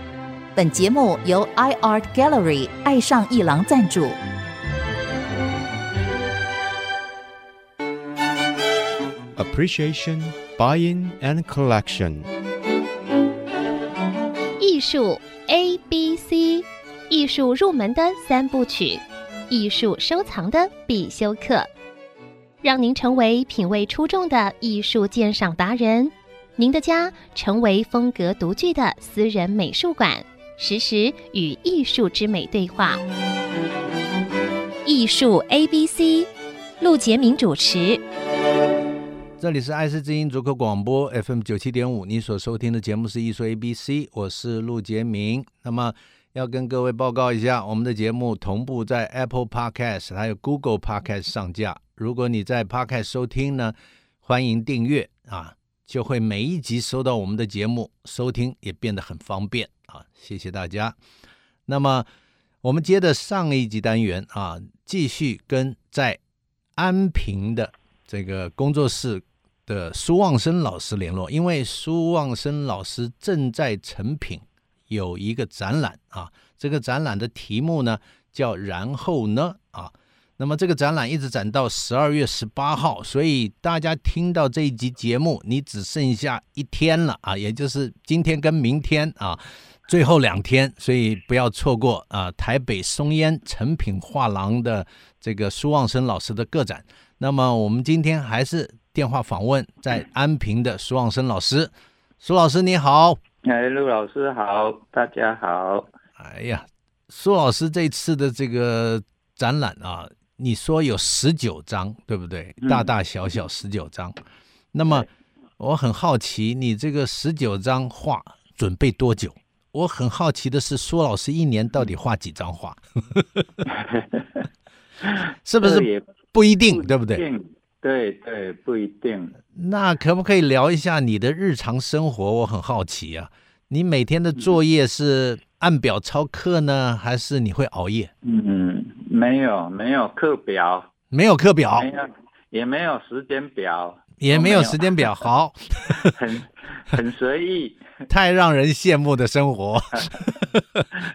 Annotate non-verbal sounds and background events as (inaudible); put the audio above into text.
本节目由 iArt Gallery 爱上一郎赞助。 Appreciation, buying, and collection. 艺术 A B C，艺术入门的三部曲，艺术收藏的必修课，让您成为品味出众的艺术鉴赏达人。您的家成为风格独具的私人美术馆，实时与艺术之美对话。艺术 A B C，陆杰明主持。这里是爱思之音足科广播 FM 九七点五，你所收听的节目是艺术 ABC，我是陆杰明。那么要跟各位报告一下，我们的节目同步在 Apple Podcast 还有 Google Podcast 上架。如果你在 Podcast 收听呢，欢迎订阅啊，就会每一集收到我们的节目，收听也变得很方便啊。谢谢大家。那么我们接着上一集单元啊，继续跟在安平的这个工作室的苏望生老师联络，因为苏望生老师正在成品有一个展览啊，这个展览的题目呢叫“然后呢”啊，那么这个展览一直展到十二月十八号，所以大家听到这一集节目，你只剩下一天了啊，也就是今天跟明天啊。最后两天，所以不要错过啊！台北松烟成品画廊的这个苏望生老师的个展。那么我们今天还是电话访问嗯在安平的苏望生老师。苏老师你好，哎，陆老师好，大家好。哎呀，苏老师这次的这个展览啊，你说有十九张，对不对？嗯大大小小十九张。那么我很好奇，你这个十九张画准备多久？我很好奇的是，苏老师一年到底画几张 (laughs) 画？是不这是也不一定，一对不对？定？对对，不一定。那可不可以聊一下你的日常生活？我很好奇啊，你每天的作业是按表操课呢，还是你会熬夜？嗯，没有没有课表，没有课表没，有也没有时间表，也没有都时间表， (laughs) 好，很很随意。太让人羡慕的生活。